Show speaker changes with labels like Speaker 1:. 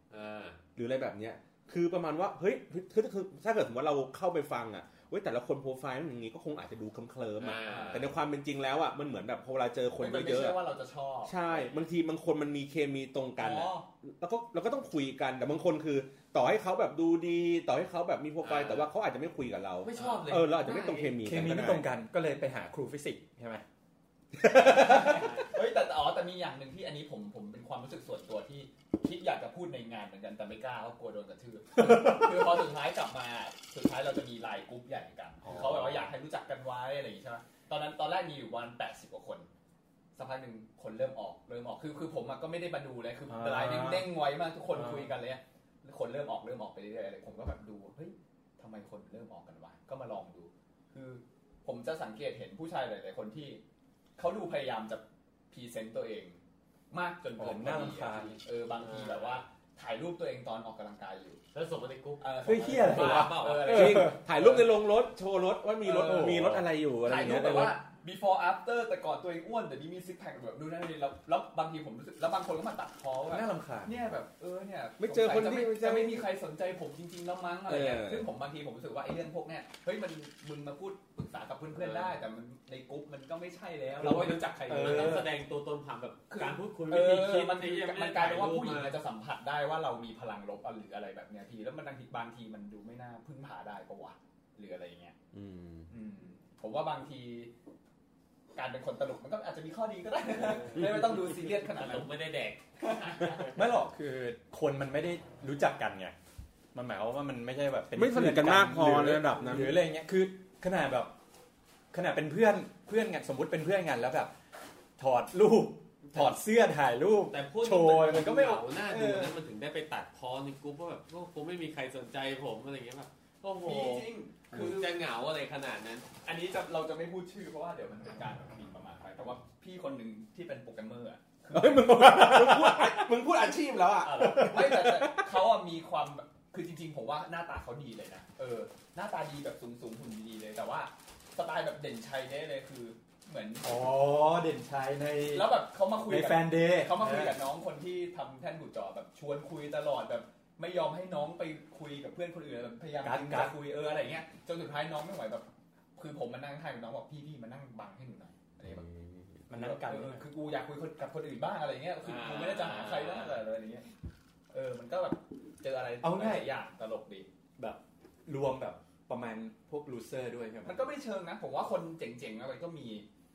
Speaker 1: อ่า
Speaker 2: หรืออะไรแบบเนี้ย คือประมาณว่า เฮ้ยคือคือถ้าเกิดสมมติว่าเราเข้าไปฟังอ่ะ เว้ยแต่ละคนโปรไฟล์มันอย่างงี้ก็คงอาจจะดูเคลิ้มๆอ่ะ
Speaker 3: อ่า
Speaker 2: แต่ในความเป็นจริงแล้วอ่ะ มันเหมือนแบบพอเวลาเจอคน
Speaker 3: ไม่
Speaker 2: เยอะๆ
Speaker 3: ไม่ใช่
Speaker 2: อะ
Speaker 3: ว่าเราจะชอบ
Speaker 2: ใช่ บางทีบางคนมันมีเคมีตรงกันอะ
Speaker 3: อ๋อ
Speaker 2: แล้วก็เราก็ต้องคุยกันแต่บางคนคือ ต่อให้เขาแบบดูดี ต่อให้เขาแบบมีโปรไฟล์
Speaker 1: อ่า
Speaker 2: แต่ว่าเขาอาจจะไม่คุยกับเรา
Speaker 1: ไม่ชอบเลย
Speaker 2: เออเราอาจจะไม่ตรงเคมี
Speaker 4: เค
Speaker 2: กัน
Speaker 4: มี
Speaker 2: ก็
Speaker 4: ไม่
Speaker 2: ด้
Speaker 4: ตรงกันก็เลยไปหาครูฟิสิกส์ใช่ไหม
Speaker 3: เฮ้ยแต่แต่อ๋อแต่มีอย่างหนึ่งที่อันนี้ผมผมเป็นความรู้สึกส่วนตัวที่คิดอยากจะพูดในงานเหมือนกันแต่ไม่กล้าเพราะกลัวโดนกระทืบ คือพอสุดท้ายกลับมาสุดท้ายเราจะมีไลน์กรุ๊ปใหญ่กันคือเขาแบบว่าอยากให้รู้จักกันไว้อะไรอย่างงี้ใช่ไหมตอนนั้นตอนแรกมีอยู่วันแปดสิบกว่าคนสักพักหนึ่งคนเริ่มออกเริ่มออกคือคือผมอะก็ไม่ได้มาดูเลยคือ
Speaker 4: อ่า
Speaker 3: ไลน์เด้งๆไว้มากทุกคน
Speaker 4: อ่า
Speaker 3: คุยกันเลยอะแล้วคนเริ่มออกเริ่มออกไปเรื่อยๆอะไรผมก็แบบดูเฮ้ยทำไมคนเริ่มออกกันวะก็มาลองดู คือผมจะสังเกตเห็นผู้ชายหลายๆคนที่ เขาดูพยายามจะพรีเซนต์ตัวเองมากจนเกิน
Speaker 4: โอ้น่ารำ
Speaker 3: พอ
Speaker 4: คาญ
Speaker 3: ดีเออบางทีแบบว่า ถ่ายรูปตัวเองตอนออกกำลังกายอยู่
Speaker 1: แล้วส่งมาในกรุ๊ป
Speaker 3: ออ
Speaker 4: เฮ้ยเหี้ยอะไร
Speaker 3: บ้า
Speaker 1: เปล่า
Speaker 3: เอออะไร
Speaker 2: จ
Speaker 3: เงี้ย
Speaker 2: ริงถ่ายรูปในโรงรถโชว์รถว่ามีรถ
Speaker 3: เออ
Speaker 2: มีรถอะไรอยู่อะไรอ
Speaker 3: ถ่าย
Speaker 2: ย่าง
Speaker 3: รู
Speaker 2: เงี้
Speaker 3: ป
Speaker 2: ย
Speaker 3: แบบว่า before after แต่ก่อนตัวเองอ้วนแต่นี้มีซิกแพคแบบดูนั่นนี่แล้วแล้วบางทีผมรู้สึกแล้วบางคนก็มาตัดพ้อว่า
Speaker 4: น่ารำคาญ
Speaker 3: เนี่ยแบบเออเนี่ย
Speaker 2: ไม่เจอคนที่
Speaker 3: สงสัยจะ
Speaker 2: จะ
Speaker 3: ไม่จะ
Speaker 2: ไม่
Speaker 3: ไม่มีใครสนใจผมจริงๆแล้วมั้งอะไรเงี้ย
Speaker 2: เออ
Speaker 3: ซึ่งผมบางทีผมรู้สึกว่าไอ้เรื่องพวกเนี้ยเฮ้ยมันมึงมาพูดปรึกษากับเพื่อนๆได้ แต่มันในกลุ่มมันก็ไม่ใช่แล้ว เราไม่รู้จักใคร
Speaker 2: เออ
Speaker 1: มันต้องแสดงตัวตนผ่านแบบการพูดคุย
Speaker 3: เอ
Speaker 1: วิธีคิ
Speaker 3: อ
Speaker 1: ด
Speaker 3: มัน
Speaker 1: ไอ้เหี้
Speaker 3: มันกลายเป็นว่าผู้หญิง
Speaker 1: ไม่
Speaker 3: อาจจะสัมผัสได้ว่าเรามีพลังลบหรืออะไรแบบเนี้ยทีแล้วมันบางทีบางทีมันดูไม่น่าพึ่งพาได้ปะวะหรืออะไรอย่างเงี้ย
Speaker 2: อืม
Speaker 3: อืมผมว่าบางที การเป็นคนตลกมันก็อาจจะมีข้อดีก็ ได้ ไม่ไม่ต้องดูซีเรียสข
Speaker 1: ถ่
Speaker 3: นาด
Speaker 1: ยรูป
Speaker 3: นั้
Speaker 1: มา
Speaker 3: น
Speaker 1: ไม่ได้แดก
Speaker 4: ไม่หรอกคือคนมันไม่ได้รู้จักกันไงมันหมายความว่ามันไม่ใช่แบบเป็น
Speaker 2: ไม่สนิทกันมากพอ
Speaker 4: ห
Speaker 2: ในระดับนั้น
Speaker 4: หรืออะไรเงี้ยคือขนาดแบบขนาดเป็นเพื่อนเพื่อนกันสมมติเป็นเพื่อนกันแล้วแบบ ถอดรูป ถอดเสื้อถ่ายรูป
Speaker 1: แต่พูด
Speaker 4: โชว์มันก็ไม่
Speaker 1: เห
Speaker 4: เอา
Speaker 1: งาหน้าดู
Speaker 4: เอ
Speaker 1: นะ
Speaker 4: อ
Speaker 1: มันถึงได้ไปตัดพ้อในกรุ๊ปว่าแบบโอ้คงไม่มีใครสนใจผมอะไรอย่างเงี้ยแบบโอ้โห
Speaker 3: มีจริง
Speaker 1: คื
Speaker 3: คือ อ
Speaker 1: จะเหงาอะไรขนาดนั้น
Speaker 3: อันนี้จะเราจะไม่พูดชื่อเพราะว่าเดี๋ยวมันเป็นการหมีประมาทไปแต่ว่าพี่คนหนึ่งที่เป็นโปรแกรมเมอร์อะคือ
Speaker 2: เฮ้ยมึงมึงพูดมึงพูดอาชีพแล้วอ่ะ
Speaker 3: อ่ะเหรอไม่แต่แต่เขาอะมีความแบบคือจริง ๆ ผมว่าหน้าตาเขาดีเลยนะเออ หน้าตาดีแบบสูงๆหุ่นดีๆเลย แต่ว่าสไตล์แบบเด่นชัยได้เลยคือ เหมือน
Speaker 4: อ๋อเด่นชัยใน
Speaker 3: แล้วแบบเขามาคุย
Speaker 4: ใน
Speaker 3: กั
Speaker 4: แฟนเดย์
Speaker 3: เขามาคุยกับน้องคนที่ทำแท่นบุดจอแบบชวนคุยตลอดแบบ ไม่ยอมให้น้องไปคุยกับเพื่อนคนอื่นแบบพยายามดึงจะคุยเอออะไรเงี้ยจนสุดท้ายน้องไม่ไหวแบบ คือผมมานั่งให้น้องบอกพี่พี่มานั่งบังให้หนูหน่อยอะไรแบบ
Speaker 4: มันนั่งกัน
Speaker 3: เออคือกูอยากคุยคนกับคนอื่นบ้างอะไรเงี้ยคือกูไม่ได้จะหาใครแล้วแต่อะไรอย่างเงี้ยเออมันก็แบบเจออะไรหลายอย่างตลกดี
Speaker 4: รวมแบบประมาณพวกลูเซอร์ด้วยใช่ไหม
Speaker 3: มันก็ไม่เชิงนะผมว่าคนเจ๋งๆอะไรก็มี